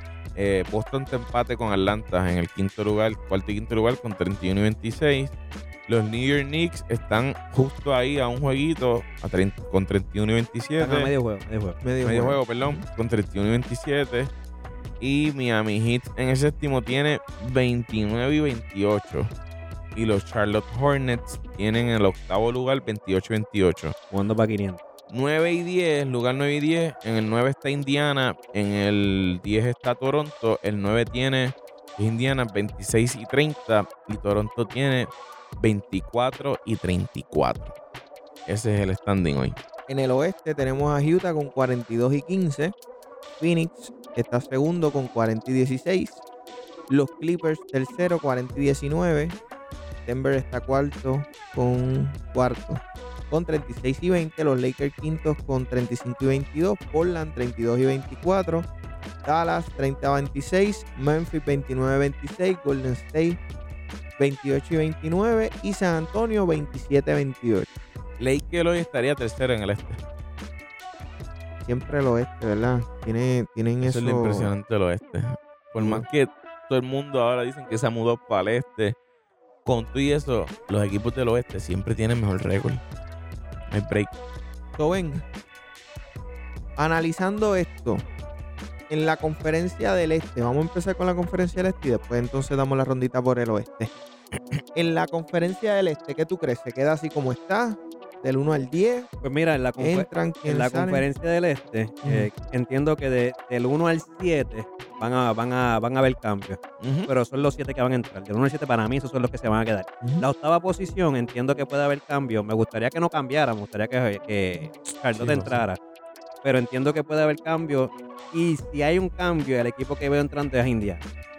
Eh, Boston te empate con Atlanta en el quinto lugar, cuarto y quinto lugar con 31 y 26. Los New York Knicks están justo ahí a un jueguito a 30 con 31 y 27. están a medio juego, medio juego. Medio, Medio juego. juego, perdón, con 31 y 27. Y Miami Heat en el séptimo tiene 29 y 28. Y los Charlotte Hornets tienen en el octavo lugar 28 y 28. Jugando para 500. 9 y 10, lugar 9 y 10. En el 9 está Indiana, en el 10 está Toronto, el 9 tiene Indiana 26 y 30 y Toronto tiene 24 y 34. Ese es el standing hoy. En el oeste tenemos a Utah con 42 y 15. Phoenix está segundo con 40 y 16. Los Clippers tercero, 40 y 19. Denver está cuarto con cuarto con 36 y 20. Los Lakers quintos con 35 y 22. Portland 32 y 24. Dallas 30 a 26. Memphis 29 a 26. Golden State 28 y 29. Y San Antonio 27 a 28. Lakers hoy estaría tercero en el este. siempre el oeste, ¿verdad? Tiene, tienen eso. Eso es lo impresionante del oeste. Por Sí. más que todo el mundo ahora dicen que se ha mudado para el este, con todo y eso, los equipos del oeste siempre tienen mejor récord. No hay break. So, ven, analizando esto, en la conferencia del este, vamos a empezar con la conferencia del este y después entonces damos la rondita por el oeste. En la conferencia del este, ¿qué tú crees? ¿Se queda así como está? Del 1 al 10, Pues mira, en la, confer- entran, quién en la sale? conferencia del este, eh, entiendo que de- del 1 al 7 van a, van a, van a haber cambios. Pero son los 7 que van a entrar. Del 1 al 7 para mí esos son los que se van a quedar. Ujú. La octava posición, entiendo que puede haber cambios. Me gustaría que no cambiara, me gustaría que, que Charlotte Sí, no, entrara. Pero entiendo que puede haber cambios. Y si hay un cambio, el equipo que veo entrando es India.